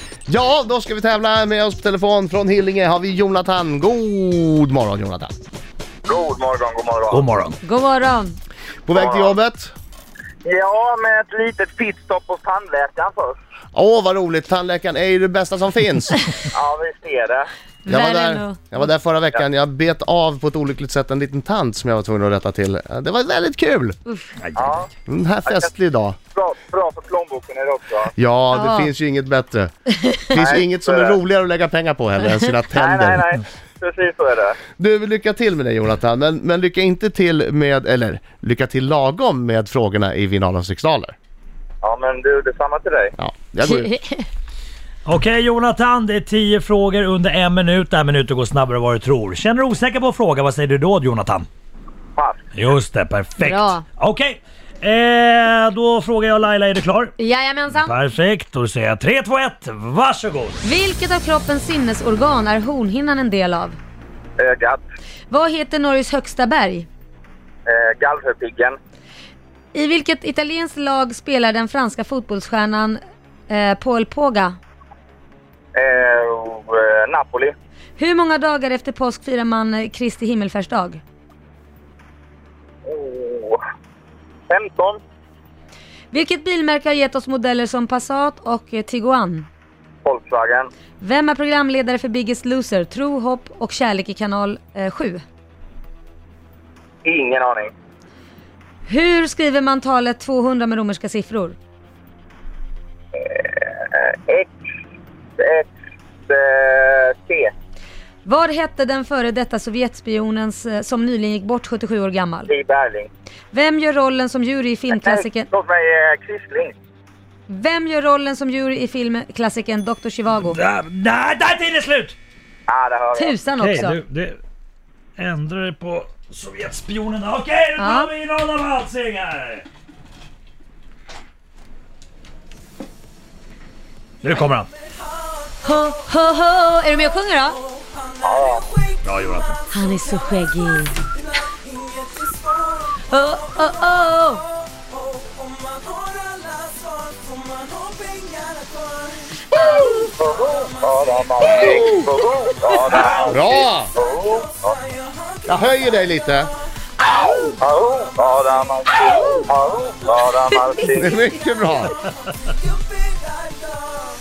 Ja, då ska vi tävla. Med oss på telefon från Hillinge har vi Jonathan. God morgon Jonathan. God morgon, god morgon. God morgon. God morgon. På väg till jobbet? Ja, med ett litet pitstopp hos tandläkaren först. Åh, vad roligt. Tandläkaren är ju det bästa som finns. Ja, vi ser det. Jag var, Värre där, nog. jag var där förra veckan. Jag bet av på ett olyckligt sätt en liten tand som jag var tvungen att rätta till. Det var väldigt kul. Ja, En här festlig dag. bra, bra för plånboken är det också. Ja, det Ja. finns ju inget bättre. Det finns ju Nej, inget som så är är det. roligare att lägga pengar på heller än sina Nej, nej, tänder. nej. Precis så är det. Du, lycka till med det Jonathan. Men, men lycka inte till med, eller lycka till lagom med frågorna i Vinnarnas riksdaler. Ja, men du, detsamma till dig. Ja, jag går ut. Okej Jonathan, det är 10 frågor under en minut. Den här minuten går snabbare än vad du tror. Känner du osäker på en fråga, vad säger du då Jonathan? Pass. Just det, perfekt. Bra. Okej, eh, då frågar jag Laila, är du klar? Jajamensan. Perfekt, då säger jag 3, 2, 1, varsågod! Vilket av kroppens sinnesorgan är hornhinnan en del av? Ögat. Vad heter Norges högsta berg? Eh, Gallerpiggen. I vilket italienskt lag spelar den franska fotbollsstjärnan eh, Paul Poga? Eh, och, eh, Napoli. Hur många dagar efter påsk firar man eh, Kristi himmelfärdsdag? Oh. 15. Vilket bilmärke har gett oss modeller som Passat och eh, Tiguan? Volkswagen. Vem är programledare för Biggest Loser, Tro, Hopp och Kärlek i kanal eh, 7? Ingen aning. Hur skriver man talet 200 med romerska siffror? X. X. Eh, C. Vad hette den före detta Sovjetspionens eh, som nyligen gick bort 77 år gammal? C. Berling. Vem gör rollen som jury i filmklassikern... Nej, Låt mig eh, Quisling. Vem gör rollen som jury i filmklassikern Dr. Chivago? Där, nej, där är tiden slut! Ah, där hör jag. Tusan Okej, också! du, du ändrar dig på Sovjetspionen. Okej, då Ja. tar vi in Adam Alsing här! Nu kommer han. Ho, ho, ho. Är du med och sjunger då? Bra Jonathan. Han är så skäggig. Ho, ho, ho. Bra! Jag höjer dig lite. Det är mycket bra.